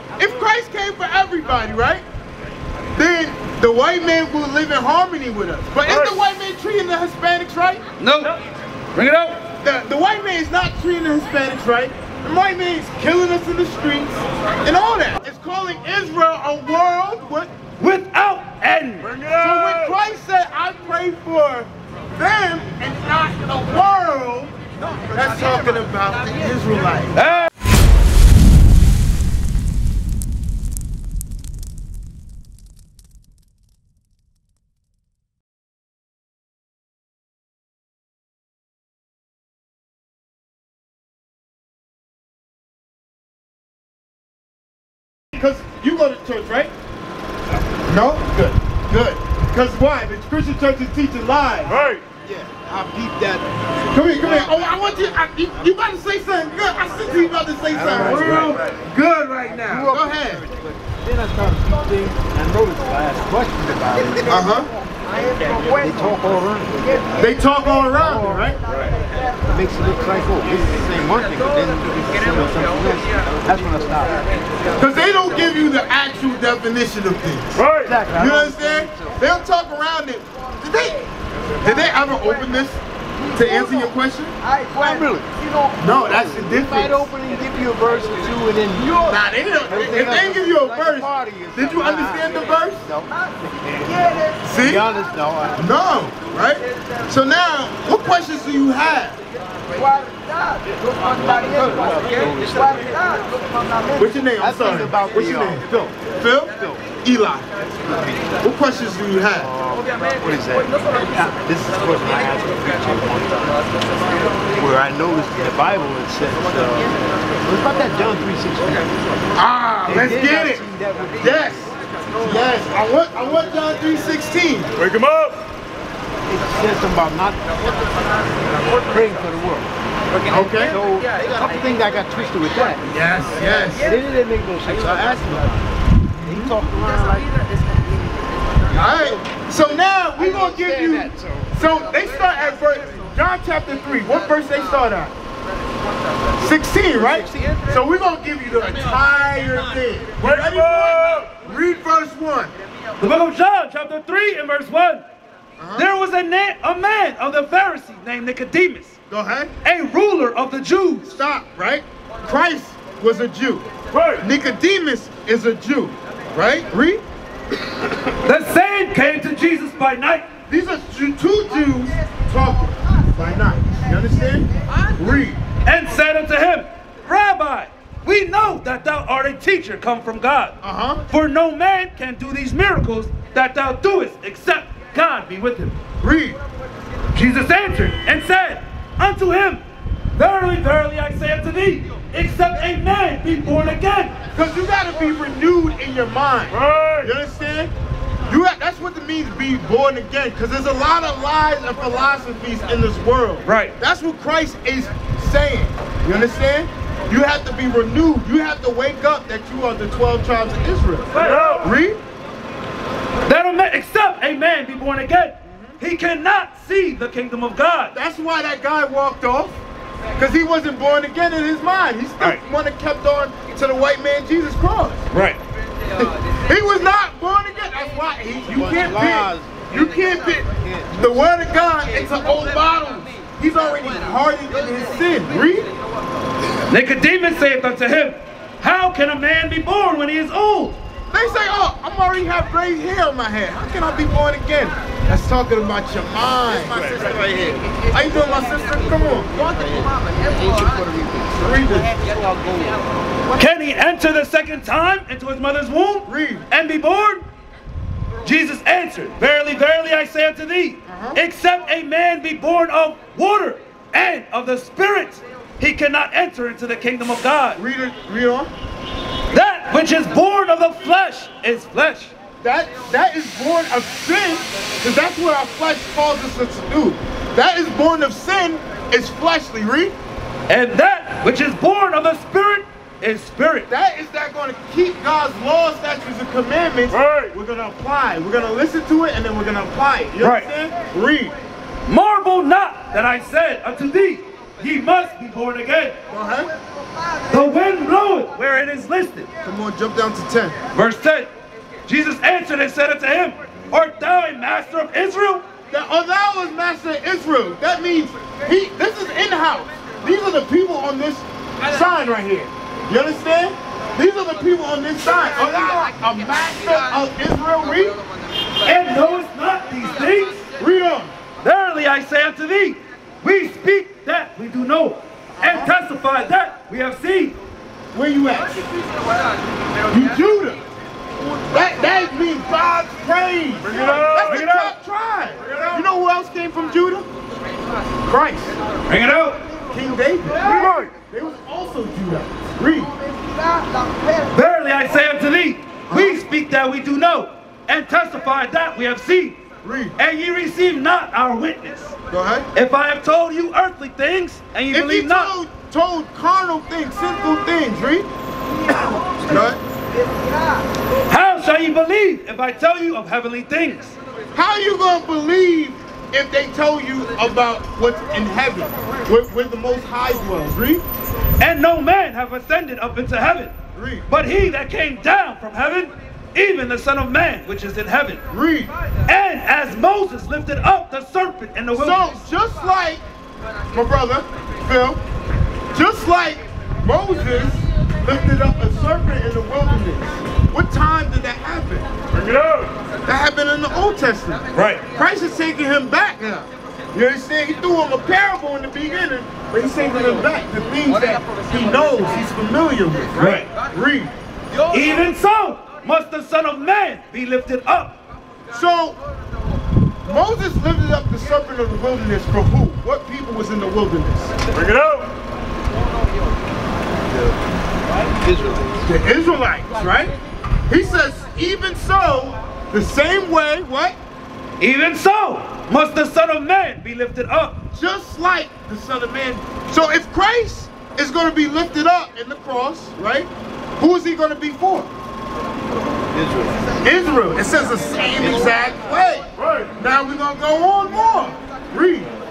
If Christ came for everybody, right? Then the white man will live in harmony with us. But Right. is the white man treating the Hispanics right? No. Bring it up. The, the white man is not treating the Hispanics right. The white man is killing us in the streets and all that. It's calling Israel a world with Without end. Bring it So when Christ said, I pray for them and not the world, that's talking about the Israelites. Hey. Because you go to church, right? No? Good. Good. Because why? The Christian church is teaching lies. Right. Yeah, I beat that. Come here, come here. Oh, I want you. I, you, you about to say something good. I see you about to say something real good right now. Go ahead. Then I started things and noticed I asked questions about it. Uh huh. They talk all around it. They talk all around me, right? It makes it look like, oh, this is the same one thing, but then it's something else. That's when I stopped. Because they don't give you the actual definition of things. Right. Exactly. I You understand? They'll talk around it. Did they? Did they ever open this to answer your question? I, well, really, you know, No, that's the they might difference. open and give you a verse or two, and then you. Nah, they don't. If they give you a verse, did you understand the verse? No. See? Honest, no. No, right? So now, what questions do you have? What's your name? I'm sorry. What's your name? Phil. Phil? Eli. What questions do you have? what is that? This is the question I asked the preacher one time, where I noticed in the Bible it says, uh, it was about that John 3.16. Ah, And let's get it. seen that with- Yes. Yes. I want I want John 3.16. Wake him up. It says something about not praying for the world. Okay. So a couple things I got twisted with that. Yes, yes. It didn't make no sense. So I asked him about it. He talked around like All right. So now we're gonna give you. So they start at verse John chapter three. What verse they start at? 16, right? So we're gonna give you the entire thing. You Wake ready him for up. it? Read verse one. The book of John, chapter 3 and verse one uh-huh. There was a, na- a man of the Pharisees named Nicodemus, Go ahead. a ruler of the Jews. Stop. Right? Christ was a Jew. Right. Nicodemus is a Jew. Right? Read. The same came to Jesus by night. These are two Jews talking by night. You understand? Read. and said unto him, Rabbi, we know that thou art a teacher come from God. Uh huh. For no man can do these miracles that thou doest except God be with him. Read. Jesus answered and said unto him, Verily, verily, I say unto thee, except a man be born again. Because you got to be renewed in your mind. Right. You understand? You ha- that's what it means be born again. Because there's a lot of lies and philosophies in this world. Right. That's what Christ is saying. You understand? You have to be renewed. You have to wake up that you are the 12 tribes of Israel. Right. Read. That a man, except a man be born again, mm-hmm. he cannot see the kingdom of God. That's why that guy walked off. Because he wasn't born again in his mind. He still Right. wanted kept on to the white man Jesus cross. Right. He was not born again. That's why he, you can't fit. You can't fit the word of God into old bottles. He's already hardened in his sin. Read. Nicodemus saith unto him, How can a man be born when he is old? They say, "Oh, I'm already have gray hair on my head. How can I be born again?" That's talking about your mind. my sister right here. How you doing, my sister? Come on. Ancient Puerto Rican. Read this. That's how I go. Can he enter the second time into his mother's womb Read. and be born? Jesus answered, Verily, verily, I say unto thee, Uh-huh. except a man be born of water and of the Spirit, he cannot enter into the kingdom of God. Read it. Read on. That which is born of the flesh is flesh, That that is born of sin, because that's what our flesh causes us to do. That is born of sin is fleshly. Read. and that which is born of the Spirit is spirit. That is not going to keep God's laws, statutes, and commandments. Right. We're going to apply. We're going to listen to it, and then we're going to apply it. You Right. understand? Read. Marvel not that I said unto thee, ye must be born again. Ahead. The wind bloweth where it is listed. Come on, jump down to 10. Verse 10. Jesus answered and said unto him, Art thou a master of Israel? That oh, that was master of Israel. That means he. This is in house. These are the people on this sign right here. You understand? These are the people on this sign. Are thou a master of Israel? Read. And knowest not these things? Read on. Verily I say unto thee, we speak that we do know, and testify that we have seen. Where you at? You Judah. That that means God's praise. Bring it up, That's bring the it up. top tribe. You know who else came from Judah? Christ. Bring it out. King David. Read. They was also Judah. Read. Verily I say unto thee, we uh-huh. speak that we do know, and testify that we have seen. Read. And ye receive not our witness. Go ahead. If I have told you earthly things, and ye If believe you not, told, told carnal things, sinful things, read. Go ahead. how shall ye believe if I tell you of heavenly things? How you gonna believe if they tell you about what's in heaven, where, where the Most High dwells? Read. And no man have ascended up into heaven, Read. but he that came down from heaven, even the Son of Man which is in heaven. Read. And as Moses lifted up the serpent in the wilderness. So just like my brother Phil, just like Moses lifted up a serpent in the wilderness. What time did that happen? Bring it up. That happened in the Old Testament. Right. Christ is taking him back now. You understand? He threw him a parable in the beginning, but he's taking him back to things that he knows, he's familiar with. Right? Read. Even so must the Son of Man be lifted up. So Moses lifted up the serpent of the wilderness for who? What people was in the wilderness? Bring it up. Israelites. The Israelites, right? He says, even so, the same way, what? Even so must the Son of Man be lifted up. Just like the Son of Man. So if Christ is going to be lifted up in the cross, right? Who is he going to be for? Israelites. Israel. It says the same exact way. Right. Now we're going to go on more. Read.